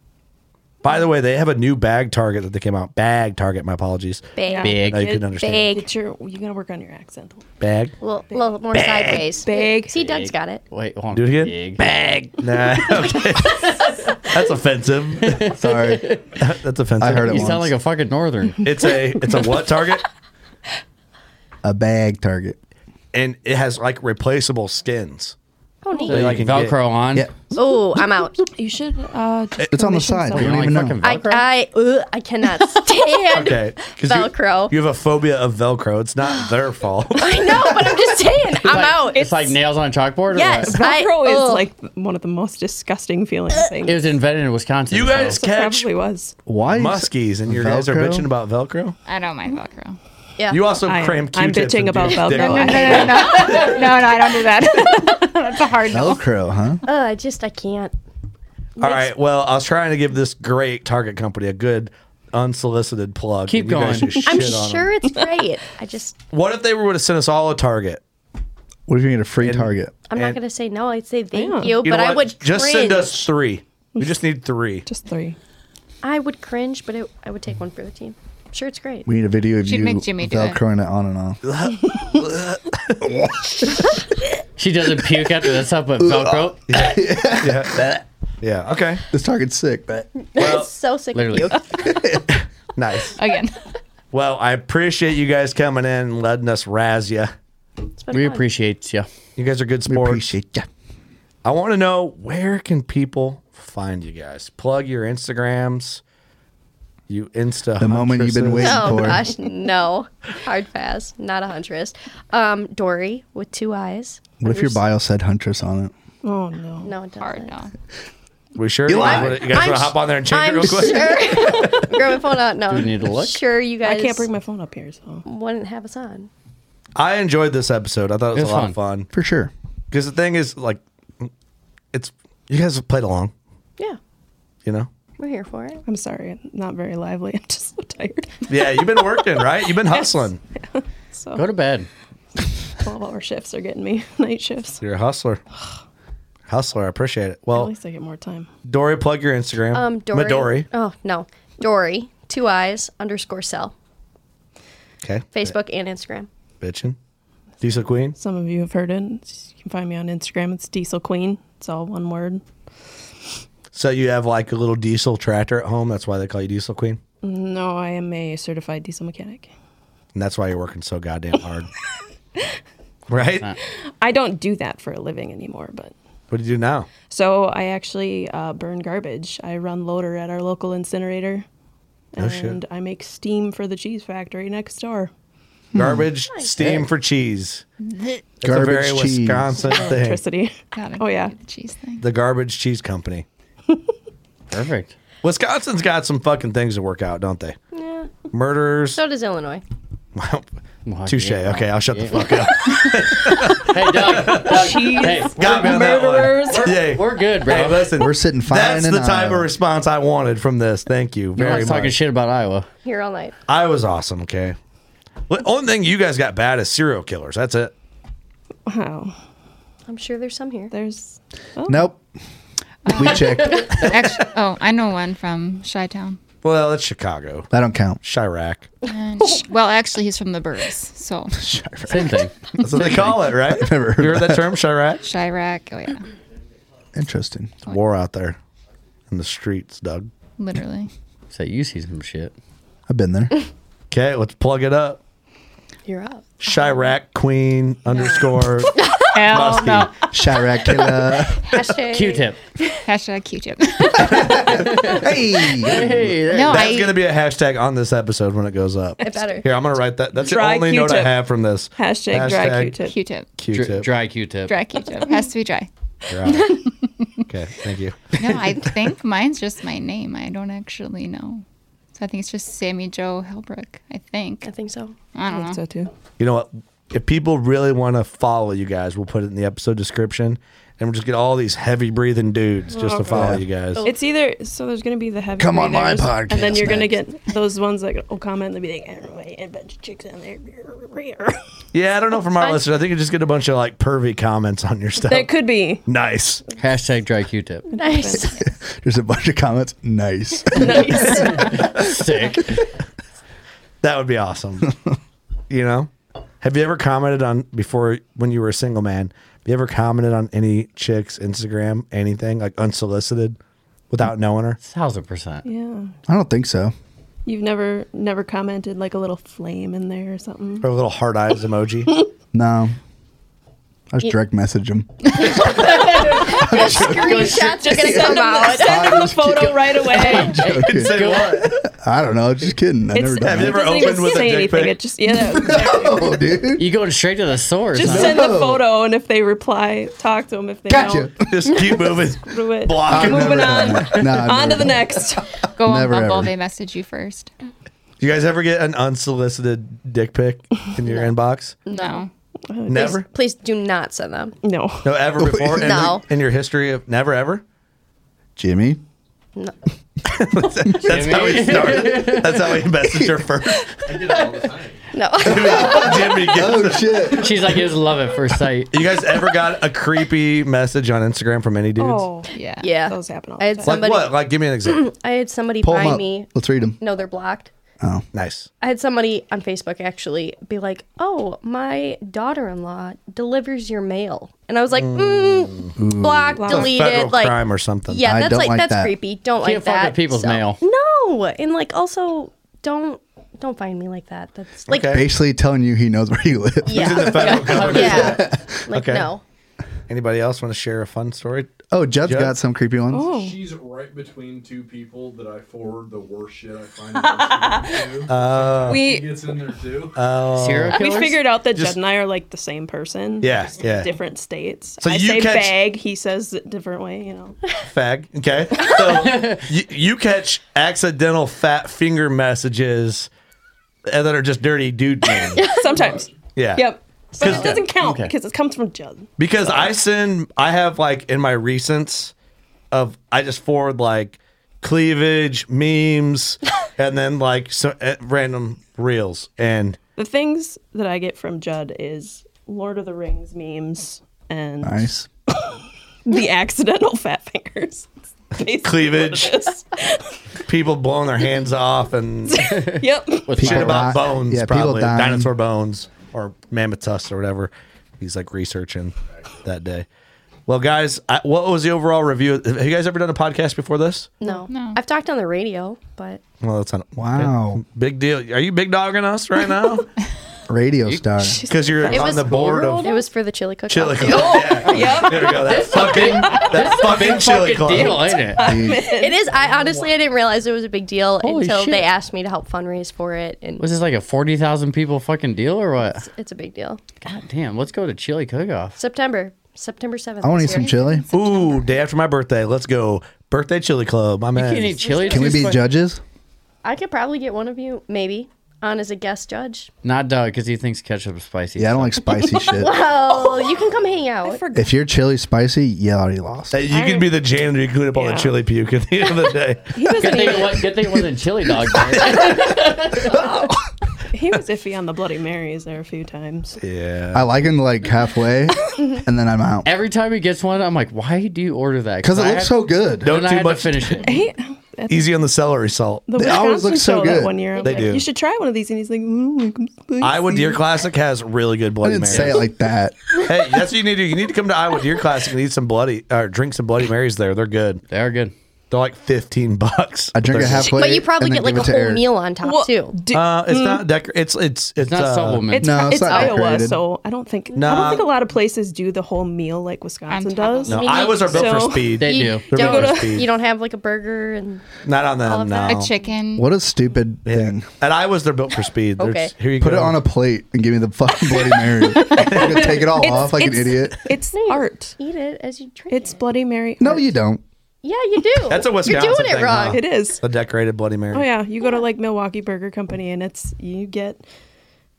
By the way, they have a new bag target that they came out. Bag target, my apologies. No, you uh, couldn't understand. Bag. Get your, you gotta work on your accent. Well, a little more sideways. Big. See, Doug's got it. Wait, hold on. Do it again. Bag. Nah. okay. That's offensive. Sorry. That's offensive. I heard it You sound once. like a fucking northern. It's a it's a what target? A bag target. and it has like replaceable skins. Oh, neat. So you like Velcro on. Yeah. Oh, I'm out. You should. Uh, just It's on the commission side. someone. You don't You even don't like know. fucking I, I, ugh, I cannot stand Okay. 'cause you- Velcro. You, have a phobia of Velcro. It's not their fault. I know, but I'm just saying, I'm out. It's, like nails on a chalkboard. Yes. Or what? Velcro I- is ugh. Oh. like one of the most disgusting feeling Uh. things. It was invented in Wisconsin. You guys so- It catch probably was. Why is muskies, and you guys are Velcro? bitching about Velcro. I don't mind Velcro. Yeah. You also I am. cram I'm Q-tips. bitching into about your dick. Velcro. No, no, no, no, no, no! I don't do that. That's a hard no. Velcro, huh? Oh, I just, I can't. All right. Well, I was trying to give this great target company a good unsolicited plug. Keep and you guys going. just I'm shit on 'em. sure it's great. I just, What if they were to send us all a target? What if you get a free target? I'm not And- going to say no. I'd say thank Yeah. you, You know but I what? would just cringe. send us three. We just need three. Just three. I would cringe, but it, I would take one for the team. I'm sure it's great. We need a video of Should you make Jimmy do it. velcroing it. on and off. She doesn't puke after this up, but Velcro. yeah. yeah. Okay. This target's sick, but Well, so sick Literally. of you. nice. Again, Well, I appreciate you guys coming in and letting us razz you. It's been We fun. appreciate you. You guys are good we sports. appreciate ya. I want to know where can people find you guys? Plug your Instagrams. You Insta. The moment you've been huntresses. waiting Oh for. gosh, no. Hard pass. Not a huntress. Um, Dory with two eyes. What if your bio said huntress on it? Oh no. No, it doesn't. hard no. We sure? You You like- guys wanna- you guys want to I'm hop on there and change it I'm real quick? Sure. Grab my phone out. No. Do we need to look? Sure, you guys. I can't bring my phone up here, so. Wouldn't have us on. I enjoyed this episode. I thought it was, It was a lot fun. of fun for sure. Because the thing is, like, it's you guys have played along. Yeah. You know. We're here for it. I'm sorry, I'm not very lively. I'm just so tired. Yeah, you've been working, right? You've been Yes. hustling. So Go to bed. 12 hour shifts are getting me night shifts. You're a hustler. Hustler, I appreciate it. Well, At least I get more time. Dory, plug your Instagram. Um, Dory. Midori. Oh, no. Dory, two eyes, underscore cell. Okay. Facebook and Instagram. Bitchin. Diesel Queen. Some of you have heard it. It's- You can find me on Instagram. It's Diesel Queen. It's all one word. So you have like a little diesel tractor at home. That's why they call you Diesel Queen. No, I am a certified diesel mechanic. And that's why you're working so goddamn hard. right? I don't do that for a living anymore, but What do you do now? so I actually uh, burn garbage. I run loader at our local incinerator, Oh, shit. and I make steam for the cheese factory next door. Hmm. Garbage, steam for cheese. It's a very Garbage cheese. Wisconsin thing. Electricity. oh yeah, the cheese thing. The garbage cheese company. Perfect. Wisconsin's got some fucking things to work out, don't they? Yeah. Murders. So does Illinois. Touche. yeah. Okay, I'll shut the Yeah. fuck up. Hey, Doug. Doug E. Cheese. Hey, Got me on that one. Yay. We're good, bro. Hey, listen, We're sitting fine That's in the type Iowa. of response I wanted from this. Thank you No very one's much. talking shit about Iowa. Here all night. I was awesome. Okay. The only thing you guys got bad is serial killers. That's it. Wow. I'm sure there's some here. There's. Nope. We checked. Actually, oh, I know one from Chi Town. Well, that's Chicago. That don't count. Chirac. And sh- well, actually, he's from the Burbs, so Same thing. That's what they call it, right? I've never heard you heard that that. term, Chirac? Chirac. Oh yeah, Interesting. It's war out there in the streets, Doug. literally. So you see some shit. I've been there. Okay, let's plug it up. You're up. Chirac Queen underscore Hell Muskie. no. Chirac killer. Hashtag Q-tip. Hashtag Q-tip. hey. Hey, there- No, That's I- gonna be a hashtag on this episode when it goes up. It better. Here, I'm gonna write that. That's Dry the only note I Q-tip. have from this. Hashtag dry Q-tip. Q-tip. Q-tip. Dr- dry Q-tip. Dry Q-tip. Has to be dry. Dry. okay, thank you. No, I think mine's just my name. I don't actually know. So I think it's just Sammy Joe Hellbrook. I think. I think so. I don't I think know. so too. You know what? If people really want to follow you guys, we'll put it in the episode description, and we'll just get all these heavy breathing dudes just to Okay. follow you guys. It's either so there's gonna be the heavy. Come on my breathers, and then podcast you're gonna next. get those ones that will comment and be like, "Anyway, a bunch of chicks on there." Yeah, I don't know from our listeners. I think you just get a bunch of like pervy comments on your stuff. That could be. nice. Hashtag dry Q-tip. Nice. There's a bunch of comments. Nice. Sick. That would be awesome. you know? Have you ever commented on before when you were a single man? Have you ever commented on any chick's Instagram, anything like unsolicited without knowing her? Thousand percent. Yeah, I don't think so. you've never never commented like a little flame in there or something. Or a little heart eyes emoji? No. I just direct message him. Screenshots are gonna come out. Send them the photo right away. Joking. Say what? I don't know. Just kidding. I never done Have you that. ever It doesn't even opened with a say dick anything. pic? It just yeah. that- No, dude. You going straight to the source. Just huh? send the photo, and if they reply, talk to them. If they Gotcha. Just keep moving. don't, do it. Block. I've Moving never done on. that. No, I've On to never the done that. next. Oh, Go on Never, Bumble. ever. They message you first. You guys ever get an unsolicited dick pic in your inbox? No. Never? Please do not send them. No. No, ever before? In the- No. In, your history of never ever? Jimmy. No. That's how we started. That's how we messaged her first. No. Jimmy gets Oh, shit. She's like, it's love at first sight. You guys ever got a creepy message on Instagram from any dudes? Oh, Yeah. yeah. those happen all I the time. had like somebody. what? Like give me an example. I had somebody Pull 'em find up. me. Let's read them. No, they're blocked. Oh. nice. I had somebody on Facebook actually be like, "Oh, my daughter-in-law delivers your mail," and I was like, mm, "Block, delete Federal it." Like, crime or something. yeah, I that's don't like, like that's that. creepy. Don't Can't like fuck with that. people's mail. No, and like also don't don't find me like that. That's like Okay. Basically telling you he knows where you live. yeah, Federal government. yeah, like Okay. no. Anybody else want to share a fun story? Oh, Judd's got some creepy ones. She's right between two people that I forward the worst shit I find. on Instagram to. Uh, We- she gets in there too. Oh. We figured out that Just- Judd and I are like the same person. Yeah, just yeah. Different states. So I you say catch- bag, he says it different way, you know. fag. Okay. So you, you catch accidental fat finger messages that are just dirty dude names. Sometimes. Yeah. Yep. But Because- it doesn't count Okay. because it comes from Judd. Because Uh-huh. I send, I have like in my recents of, I just forward like cleavage memes and then like so, uh, random reels. And The things that I get from Judd is Lord of the Rings memes and Nice. the accidental fat fingers. Basically what Cleavage. it is. people blowing their hands off and Yep. with shit People about die- bones, yeah, people probably dying. dinosaur bones or mammoth tusks or whatever. He's like researching that day. Well, guys, I, what was the overall review? Have you guys ever done a podcast before this? No. no. I've talked on the radio, but Well, that's not wow, big deal. Are you big dogging us right now? Radio star. Because you're It on was the board of it was for the chili cook. chili. Oh, There we go. That fucking that fucking chili club. E. it is. I honestly I didn't realize it was a big deal Holy until shit. they asked me to help fundraise for it, and Was this like a forty thousand people fucking deal or what? it's a big deal. God damn, let's go to chili cook off. September, September seventh. chili. Ooh, day after my birthday. Let's go. Birthday chili club. My man. can't eat chili Can we be judges? I could probably get one of you, maybe, on as a guest judge. Not Doug because he thinks ketchup is spicy. Yeah, I don't like spicy shit. Well, you can come hang out. If your chili's spicy, yeah, already lost. Hey, you could be the janitor. You could clean up all the Yeah. chili puke at the end of the day. Good thing, it was, good thing it wasn't chili dog. He was iffy on the Bloody Marys there a few times. Yeah. I like him like halfway, and then I'm out. Every time he gets one, I'm like, why do you order that? 'Cause it I looks had- so good. Don't Don't too do much much- finish it. He, Easy on the celery salt. the They always Wisconsin look so show good. That one year, I was They like, do. You should try one of these, and he's like, mm, I'm spicy." Iowa Deer Classic has really good bloody. I didn't Marys. say it like that. hey, that's what you need to do. You need to come to Iowa Deer Classic and eat some bloody or drink some bloody Marys there. They're good. They are good. They're like fifteen bucks. I drink it halfway but you probably get like a whole meal on top too. uh, it's not decor. It's it's it's Mm. not uh, supplement. It's, it's, Iowa, so I don't think I Nah. don't think a lot of places do the whole meal like Wisconsin does. No, Iowas are built for speed. They do. They're built for speed. You don't have like a burger and Not on them. No. A chicken. What a stupid thing. At Iowa's, they're built for speed. They're Okay. just- Here you Put go. it on a plate and give me the fucking Bloody Mary. I'm gonna take it all It's- off like an it's- idiot. It's art. Eat it as you drink. It's Bloody Mary. No, you don't. Yeah, you do. That's a Wisconsin You're doing it thing, wrong. huh? It is. a decorated bloody Mary. Oh yeah, you go to like Milwaukee Burger Company, and it's you get